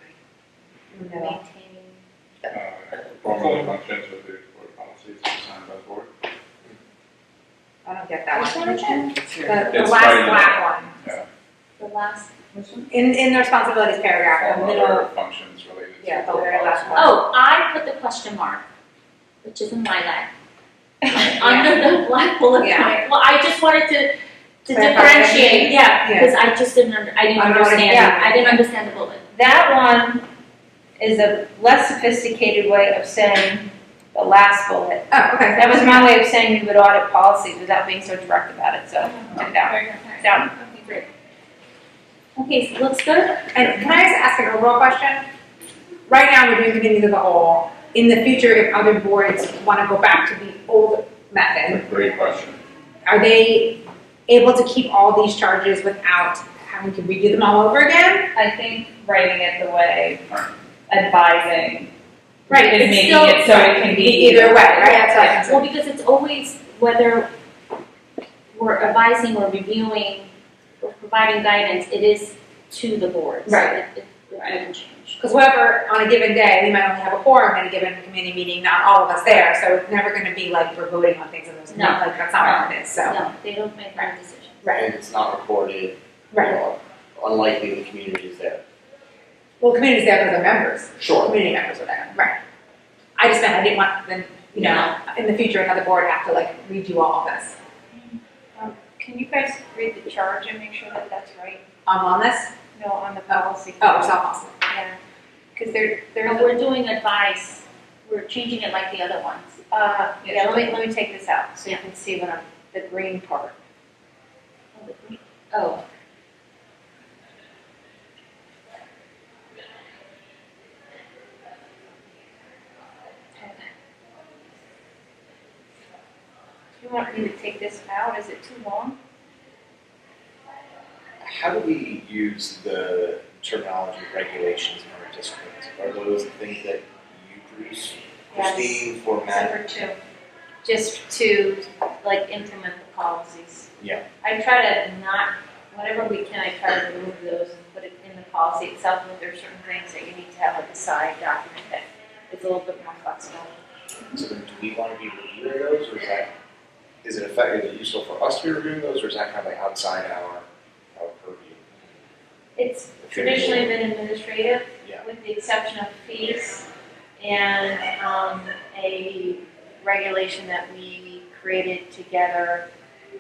No. maintaining? uh, formal functions with the board policies signed by the board. I don't get that one. Which one is it? The, the It's last right. black one. The last, In, in the responsibilities paragraph, the Formal middle, other functions related to. Yeah, the board very last policy. one. Oh, I put the question mark, which is in my leg, yeah. under the black bullet point. Yeah. Well, I just wanted to, to Clarify. differentiate, yeah, Yeah. because I just didn't, under- I didn't I don't understand, it. understand. I didn't understand the bullet. that one is a less sophisticated way of saying the last bullet. Oh, okay. That was my way of saying we would audit policies without being so direct about it, so took that one. Okay, Down. great. Okay, so let's go to And can I just ask an overall question? Right now, we're doing committees as a whole. In the future, if other boards want to go back to the old method, Great question. are they able to keep all these charges without having to redo them all over again? I think writing it the way advising Right, is it's making still- it so it can be e-, Either way, right? That's what I'm Well, because it's always whether we're advising or reviewing or providing guidance, it is to the board. So Right. it- it- It doesn't change. Because whatever, on a given day, we might only have a quorum in a given committee meeting, not all of us there, so it's never gonna be like we're voting on things and there's No. not, like, that's not what it is, so. No, they don't make that decision. Right, And it's not recorded. right. or Unlikely the community is there. Well, committee's there for the members, Sure. community members are there, right. I just meant I didn't want them, you know, in the future, another board have to like redo all of this. Can you guys read the charge and make sure that that's right? Um, On wellness, No, on the policy. oh, it's all possible. Yeah, because there, But there's, we're doing advice, we're changing it like the other ones. uh, yeah, let me, let me take this out, so you Yeah. can see what I'm, the green part. Oh, Do you want me to take this out, is it too long? How do we use the terminology regulations in our district? Are those the things that you produce, Christine, for Matt? Number two, just to like implement the policies. Yeah. I try to not, whenever we can, I try to remove those and put it in the policy itself, but there are certain things that you need to have like a side document that is a little bit more flexible. So then do we want to be reviewing those or is that, is it effective, is it useful for us to be reviewing those or is that kind of like outside our, our purview? It's traditionally been administrative, Yeah. with the exception of fees and um, a regulation that we created together